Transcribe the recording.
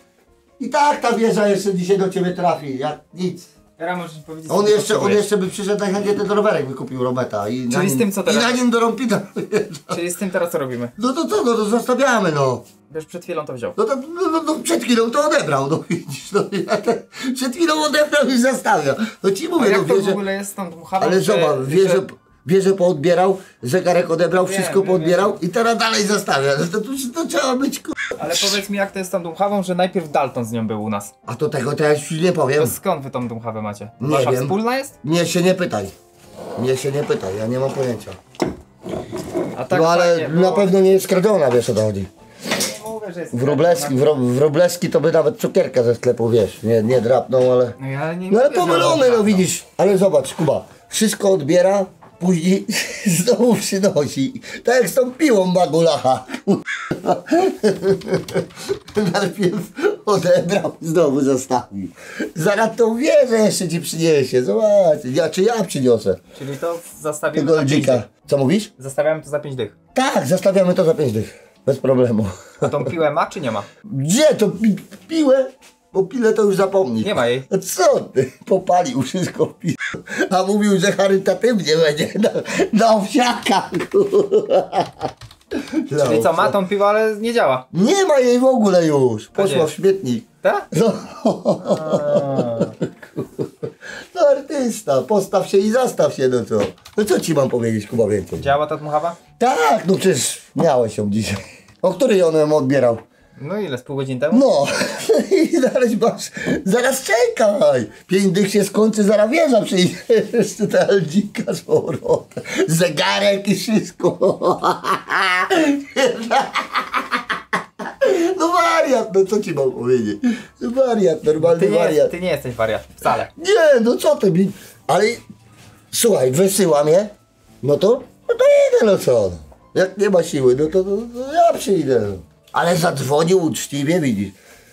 I tak ta wieża jeszcze dzisiaj do ciebie trafi, jak nic. Teraz możesz powiedzieć, On jeszcze, on jeszcze by przyszedł najchętniej ten rowerek wykupił Rometa i na, Czyli z nim, tym, co teraz? i na nim do Rompita. Czyli z tym teraz co robimy? No to co, no to zostawiamy no. Wiesz, przed chwilą to wziął. No to no, no, no, przed chwilą to odebrał, no widzisz, no ja te, przed chwilą odebrał i zostawia. No ci A mówię, no jak to w ogóle jest z dmuchawą, ale zobacz, wieżę, że- wieżę poodbierał, zegarek odebrał, Wiem, wszystko wiem, poodbierał i teraz dalej zostawia. No to, to, to trzeba być kur... Ale powiedz mi, jak to jest z tą dmuchawą, że najpierw Dalton z nią był u nas. A to tego to ja już nie powiem. To skąd wy tą dmuchawę macie? Nie Wasza wiem. wspólna jest? Mnie się nie pytaj. Mnie się nie pytaj, ja nie mam pojęcia. A tak no ale na pewno nie jest kradziona, wiesz o to chodzi. Nie jest Wróbleski, wro, wróbleski to by nawet cukierka ze sklepu, wiesz, nie, nie drapną, ale... No ja nie No ale pomylony, no widzisz. Ale zobacz, Kuba, wszystko odbiera, później znowu przynosi. Tak jak z tą piłą Bagulacha. Najpierw odebrał, znowu zostawił. Zaraz tą wieżę jeszcze ci przyniesie, zobacz. Ja, czy ja przyniosę Czyli to zostawimy tego pięć dzika. Co mówisz? Zostawiamy to za 5 dych. Tak, zostawiamy to za pięć dych. Bez problemu. A tą piłę ma czy nie ma? Gdzie to pi piłę? Bo pile to już zapomnij. Nie ma jej. No Co ty? Popalił wszystko w. A mówił, że charytatywnie będzie na, na owsiaka. Czyli co, ma tą piłę, ale nie działa. Nie ma jej w ogóle już. Poszła w śmietnik. Tak? No. no artysta, postaw się i zastaw się, no co? No co ci mam powiedzieć, Kuba, więcej? Działa ta dmuchawa? Tak, no przecież miałeś ją dzisiaj. O której on ją odbierał? No ile, z pół godziny temu? No i zaraz masz, zaraz czekaj. Pięć dych się skończy, zaraz wieża przyjdzie. Jeszcze ta dzika z powrotem. Zegarek i wszystko. No wariat, no co ci mam powiedzieć? Wariat, normalny Ty nie, wariat. ty nie jesteś wariat, wcale. Nie, no co ty mi... Ale słuchaj, wysyła mnie, no to, no to idę, no co? no. Jak nie ma siły, no to, to, to ja przyjdę. No. Ale zadzwonił uczciwie, widzisz.